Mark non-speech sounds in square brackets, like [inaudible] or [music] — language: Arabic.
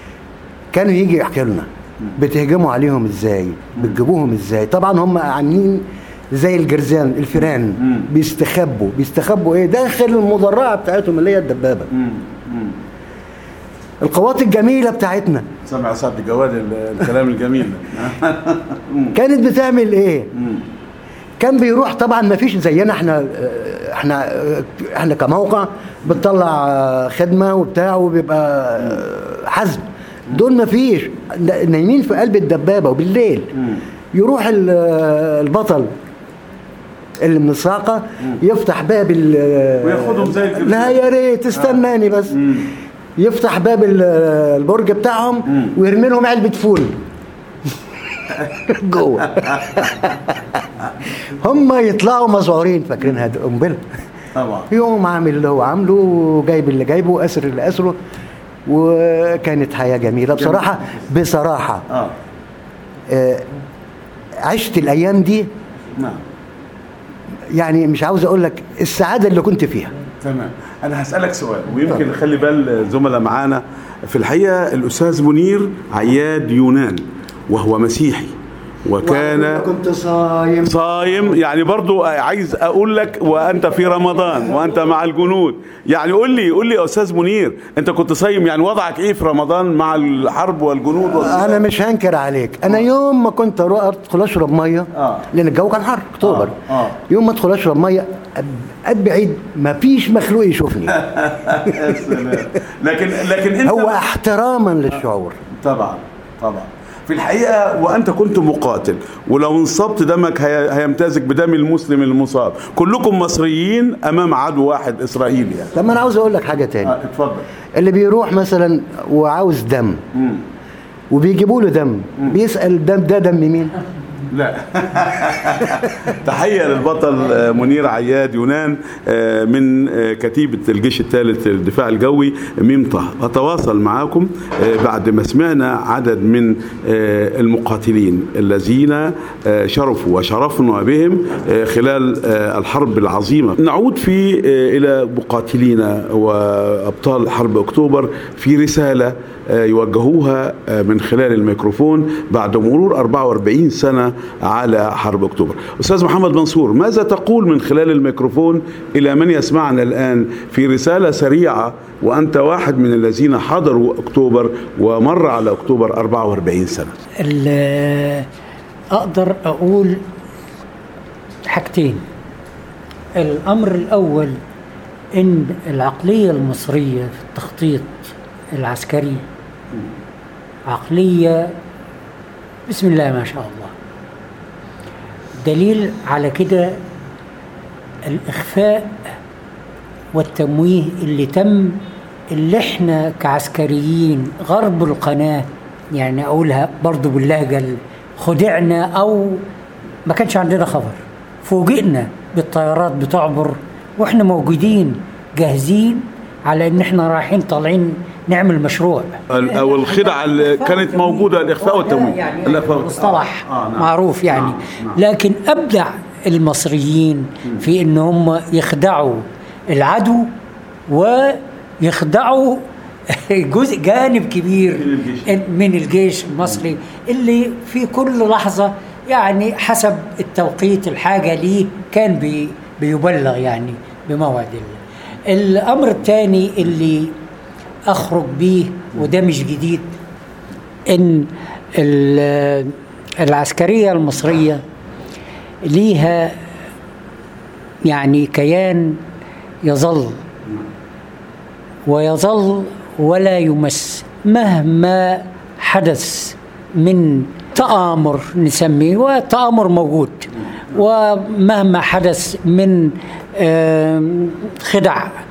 كانوا يجي يحكوا لنا بتهجموا عليهم إزاي؟ بتجيبوهم إزاي؟ طبعا هم عاملين زي الجرزان الفيران. بيستخبوا. بيستخبوا إيه؟ داخل المدرعه بتاعتهم اللي هي الدبابة. القوات الجميلة بتاعتنا. سمع سعد الجواد ال- الكلام الجميل. كانت بتعمل إيه. كان بيروح طبعا ما فيش زينا إحنا إحنا إحنا كموقع بتطلع خدمة وبتاع وبيبقى حزم دول ما فيش. نايمين في قلب الدبابة وبالليل. يروح ال- البطل اللي من الصاقه يفتح باب ال- وياخدهم زي. لا يا ريت استناني بس. مم. يفتح باب ال- البرج بتاعهم ويرمي لهم علبة فول. [laughs] جوه. هم يطلعوا مذعورين فاكرينها دي قنبله طبعا. يقوم عامل اللي هو عامله وجايب اللي جايبه واسر اللي أسره. وكانت حياة جميلة بصراحة بصراحة. آه. آه، عشت الأيام دي. نعم. يعني مش عاوز أقول لك السعادة اللي كنت فيها. تمام. أنا هسألك سؤال ويمكن نخلي بال زملاء معانا. في الحقيقة الأستاذ منير عياد يونان. وهو مسيحي وكان كنت صايم صايم يعني برضو عايز أقول لك وأنت في رمضان وأنت مع الجنود يعني قول لي قول لي يا أستاذ منير أنت كنت صايم يعني وضعك إيه في رمضان مع الحرب والجنود والصيام؟ أنا مش هنكر عليك أنا يوم ما كنت أروح أدخل أشرب مية آه. لأن الجو كان حر أكتوبر آه. آه. يوم ما أدخل أشرب مية قد بعيد ما فيش مخلوق يشوفني. [laughs] لكن لكن أنت هو احتراما للشعور طبعا طبعا في الحقيقة وأنت كنت مقاتل. ولو انصبت دمك هي- هيمتزج بدم المسلم المصاب. كلكم مصريين أمام عدو واحد إسرائيلي يعني. طب ما أنا عاوز أقول لك حاجة تاني. آه، اتفضل. اللي بيروح مثلا وعاوز دم وبيجيبوا له دم بيسأل الدم ده دم مين لا. [laughs] تحية للبطل آه، منير عياد يونان آه، من آه، كتيبة الجيش الثالث للدفاع الجوي ميم طه. أتواصل معاكم بعد ما سمعنا عدد من المقاتلين الذين شرفوا وشرفنا بهم خلال الحرب العظيمة. نعود في إلى مقاتلينا وأبطال حرب أكتوبر في رسالة يوجهوها من خلال الميكروفون بعد مرور 44 سنة على حرب أكتوبر. أستاذ محمد منصور ماذا تقول من خلال الميكروفون إلى من يسمعنا الآن في رسالة سريعة وأنت واحد من الذين حضروا أكتوبر ومر على أكتوبر 44 سنة؟ أقدر أقول حاجتين. الأمر الأول إن العقلية المصرية في التخطيط العسكري عقلية بسم الله ما شاء الله دليل على كده الإخفاء والتمويه اللي تم اللي إحنا كعسكريين غرب القناة يعني أقولها برضو باللهجة ال- خدعنا أو ما كانش عندنا خبر فوجئنا بالطيارات بتعبر وإحنا موجودين جاهزين على إن إحنا رايحين طالعين نعمل مشروع. ال- أو الخدعة اللي كانت موجودة الإخفاء هو ده والتمويه يعني مصطلح آه، نعم. معروف يعني. نعم، نعم. لكن أبدع المصريين في إن هم يخدعوا العدو ويخدعوا [laughs] جزء جانب كبير من الجيش. المصري اللي في كل لحظة يعني حسب التوقيت الحاجة ليه كان بي بيبلغ يعني بموعد ال- الأمر الثاني اللي أخرج بيه وده مش جديد إن ال- العسكرية المصرية ليها يعني كيان يظل ويظل ولا يمس مهما حدث من تآمر نسميه والتآمر موجود ومهما حدث من خدع